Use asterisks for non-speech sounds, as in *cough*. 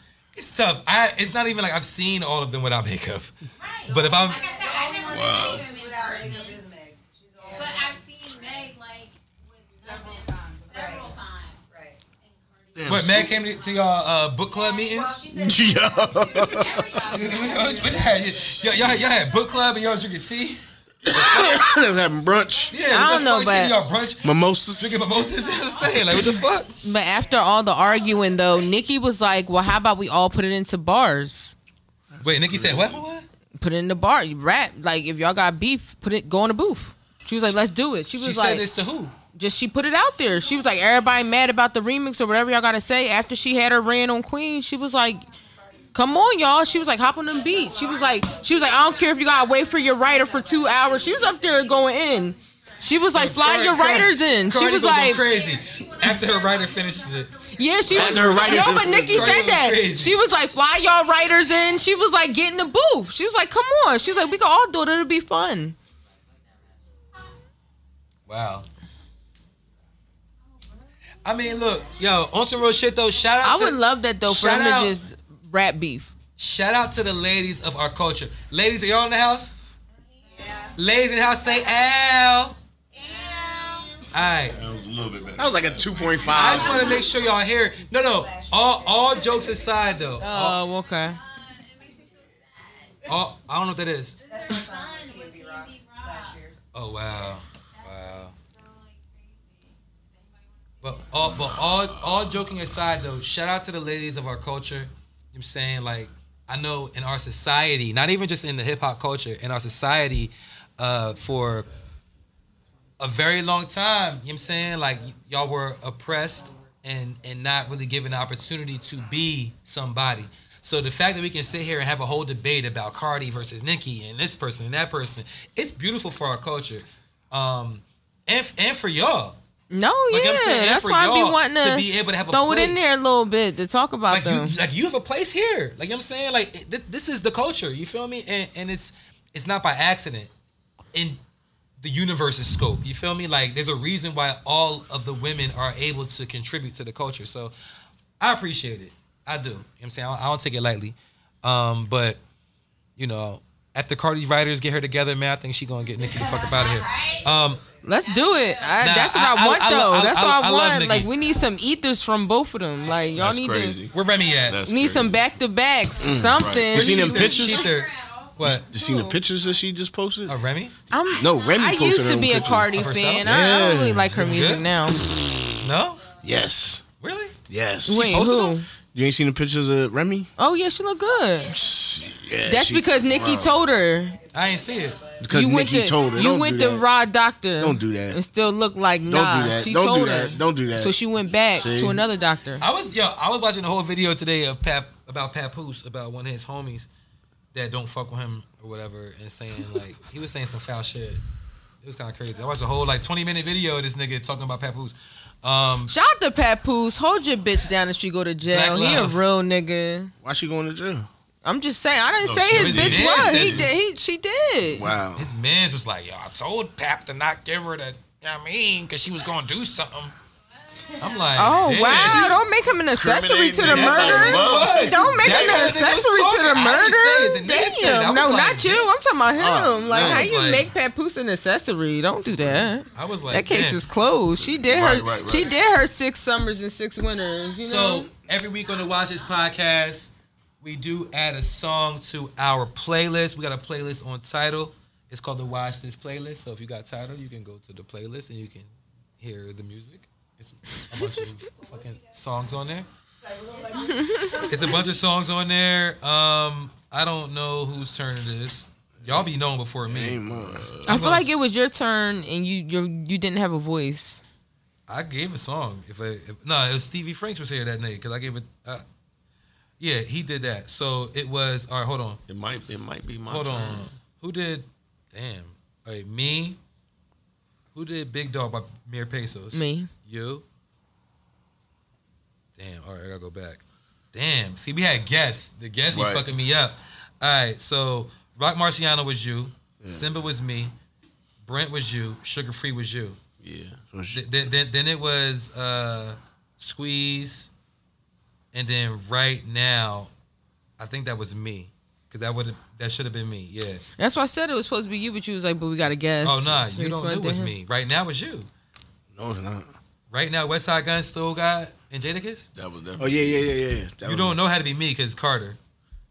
It's tough. I. It's not even like I've seen all of them without makeup. Right. But if I'm- like I said, I never Wow. seen him in Without person, makeup is Meg. She's all but I've seen Meg like with nothing several Right. times. right. Damn, What? Scoop- Meg came to, to your uh, book club meetings. She *laughs* said Yo. Every time. What you- *laughs* what you had? Y'all, y'all, y'all had book club and y'all was drinking tea. I was having brunch, Yeah, I what the don't know, fuck? You but- y'all brunch. mimosas. Drinking mimosas, *laughs* you know what I'm saying? Like, what the fuck? But after all the arguing though, Nikki was like, "Well, how about we all put it into bars? Wait, Nikki said, what? What? Put it in the bar. You rap. Like if y'all got beef, put it go in the booth." She was like, "Let's do it." She was She like, said this to who? "Just she put it out there." She was like, "Everybody mad about the remix or whatever y'all gotta say." After she had her rant on Queen, she was like. Come on, y'all. She was like, hop on them beat. She was like, she was like, I don't care if you gotta wait for your writer for two hours. She was up there going in. She was like, fly Cardi- your Cardi- writers in. She Cardi was gonna go like, crazy after her writer finishes it. Yeah, she was. Had her writers no, in but the Nikki booth. said that. Crazy. She was like, fly y'all writers in. She was like, get in the booth. She was like, come on. She was like, we can all do it. It'll be fun. Wow. I mean, look, yo, on some real shit though. Shout I out. would to, love that though for Shout him to out. just rap beef. Shout out to the ladies of our culture. Ladies, are y'all in the house? Ladies in the house, say ow. All right. That was a little bit better. That was like a 2.5. I just want to make sure y'all here. No, no. All all jokes aside though. All, Oh, okay. It makes me so sad. all- I don't know what that is. That's Her my son son was with P&B B Rock Rock. last year. Oh wow, wow. So like crazy. But all but all all joking aside though, shout out to the ladies of our culture. You know what I'm saying like I know in our society, not even just in the hip hop culture, in our society, uh, for a very long time, you know what I'm saying? Like y- y'all were oppressed and and not really given the opportunity to be somebody. So the fact that we can sit here and have a whole debate about Cardi versus Nicki and this person and that person, it's beautiful for our culture. Um and, f- and for y'all. No, Like yeah, I'm saying, that's for why I be y'all wanting to, to be able to have a throw it in place. there a little bit to talk about like them. you like you have a place here. Like you know what I'm saying, like it- th- this is the culture. You feel me? And and it's it's not by accident in the universe's scope. You feel me? Like there's a reason why all of the women are able to contribute to the culture. So I appreciate it. I do. You know what I'm saying I don't, I don't take it lightly. Um, but you know, after Cardi writers get her together, man, I think she gonna get Nicki the fuck up out of here. Um, Let's do it. I, Nah, that's what I, I- I- want I though. lo- I- that's what I- I, I love want. Nicki. like we need some ethers from both of them. Like y'all That's need crazy. where Remy at? That's to need crazy. some back to backs, something. You seen them Mm, She the- pictures? she the- What? You seen the pictures that she just posted? Oh, Remy? I'm, No, Remy I posted used to them be a pictures. Cardi Of herself? fan. I, I don't really Yeah. like her music good? now. No, Yes. really? Yes. Wait, posted who? them? You ain't seen the pictures of Remy? Oh yeah, she look good. Yeah, That's she- because Nikki told her. I ain't see it. because you went Nikki to told her. you Don't went do to that. raw doctor. Don't do that. And still look like Don't nah. do that. She Don't told do her. that. Don't do that. So she went back See? to another doctor. I was yo, I was watching the whole video today of Pap about Papoose about one of his homies that don't fuck with him or whatever, and saying like he was saying some foul shit. It was kind of crazy. I watched a whole like twenty minute video of this nigga talking about Papoose. Um, Shout out to Papoose. Hold your bitch down if she go to jail. Black He a love. real nigga. Why she going to jail? I'm just saying. I didn't No, say she his was- bitch He was. did. He did. He she did. Wow. his man's was like, yo, I told Pap to not give her that. You know what I mean, because she was gonna do something. I'm like, Oh damn. wow! Don't make him an accessory to the That's how it murder. was. Don't make That's him how an the nigga was accessory to the talking. I murder. didn't say it. The nigga said it. I was Damn, no, like, uh, not you. I'm talking about him. like, man. how I was you like- make Papoose an accessory? Don't do that. I was like, that case damn. is closed. She did Right, her. right, right. She did her six summers and six winters. You So know. every week on the Watch This podcast, we do add a song to our playlist. We got a playlist on title. It's called the Watch This playlist. So if you got title, you can go to the playlist and you can hear the music. It's a bunch of fucking songs on there. It's a bunch of songs on there. Um, I don't know whose turn it is. Y'all be known before me. Ain't more. I uh, feel like it was your turn and you you you didn't have a voice. I gave a song. If, I, if no, it was Stevie Franks was here that night because I gave it. Uh, yeah, he did that. So it was all right. Hold on. It might it might be my Hold turn. on. Who did? Damn. All right, me. Who did Big Dog by Mere Pesos? Me. You. Damn. All right, I gotta go back. Damn. See, we had guests. The guests Right. be fucking me up. All right. So Rock Marciano was you. Simba was me. Brent was you. Sugar Free was you. Yeah. So she- Th- Then, then, then it was uh, Squeeze, and then right now, I think that was me, because that would have that should have been me. Yeah. That's why I said it was supposed to be you, but you was like, but we got a guess. Oh no, So you that's don't why I know it did was him. me. Right now it's you. no, it's not. Right now, West Side Gun still got and Jadakiss. That was Oh definitely yeah, yeah, yeah, yeah. That You was- don't know how to be me because Carter,